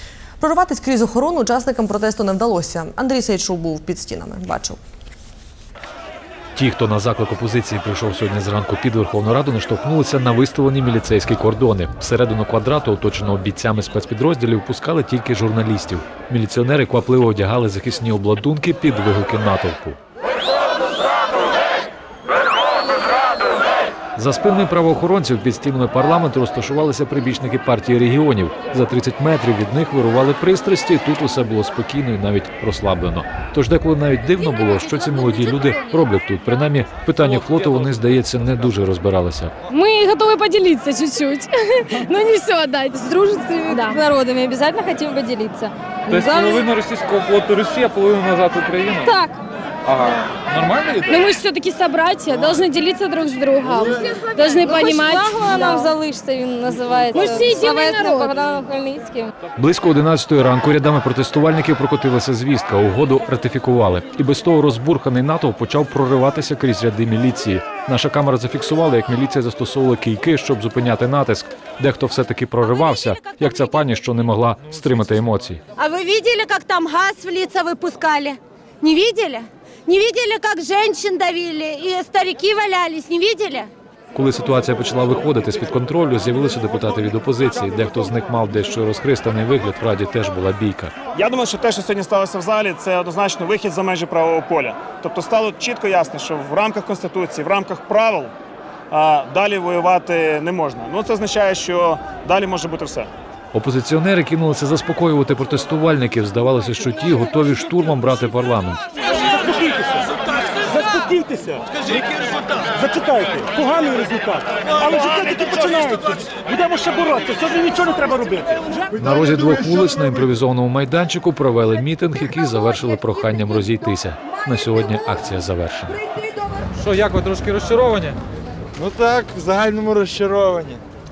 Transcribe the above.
Прорватися крізь охорону учасникам протесту не вдалося. Андрій Сейчук був під стінами. Бачив. Ті, хто на заклик опозиції прийшов сьогодні зранку під Верховну Раду, наштовхнулися на виставлені міліцейські кордони. Всередину квадрату, оточеного бійцями спецпідрозділів, пускали тільки журналістів. Міліціонери квапливо одягали захисні обладунки під вигуки натовпу. За спиною правоохоронців під стінами парламенту розташувалися прибічники партії регіонів. За 30 метрів від них вирували пристрасті. Тут усе було спокійно і навіть розслаблено. Тож деколи навіть дивно було, що ці молоді люди роблять тут. Принаймні, в питаннях флоту вони здається не дуже розбиралися. Ми готові поділитися чуть-чуть, ну не все дати. з да. народами. обов'язково хочемо поділитися. Тобто половина російського флоту Росія, половина назад Україна. Так. Ага. Нормально ну, это? Ну мы же все-таки собратья, должны делиться друг с другом, должны ну, понимать. Слава нам залишся, він називається. Ми всі єдиний народ. Богданом Хмельницьким. Близько 11 ранку рядами протестувальників прокотилася звістка. Угоду ратифікували. І без того розбурханий НАТО почав прориватися крізь ряди міліції. Наша камера зафіксувала, як міліція застосовувала кійки, щоб зупиняти натиск. Дехто все-таки проривався, як ця пані, що не могла стримати емоцій. А ви видели, як там газ в лица випускали? Не видели? Не видели, как женщин давили и старики валялись? Не видели? Коли ситуація почала виходити з під контролю, з'явилися депутати від опозиції. Дехто з них мав дещо розхристаний вигляд. В раді теж була бійка. Я думаю, що те, що сьогодні сталося в залі, це однозначно вихід за межі правового поля. Тобто стало чітко ясно, що в рамках конституції, в рамках правил далі воювати не можна. Ну це означає, що далі може бути все. Опозиціонери кинулися заспокоювати протестувальників. Здавалося, що ті готові штурмом брати парламент. Заспокійтеся. Зачекайте. Поганий результат. Але життя тільки починається. Будемо ще боротися. Сьогодні нічого не треба робити. На розі двох вулиць на імпровізованому майданчику провели мітинг, який завершили проханням розійтися. На сьогодні акція завершена. Що, як ви трошки розчаровані? Ну так, в загальному розчаровані.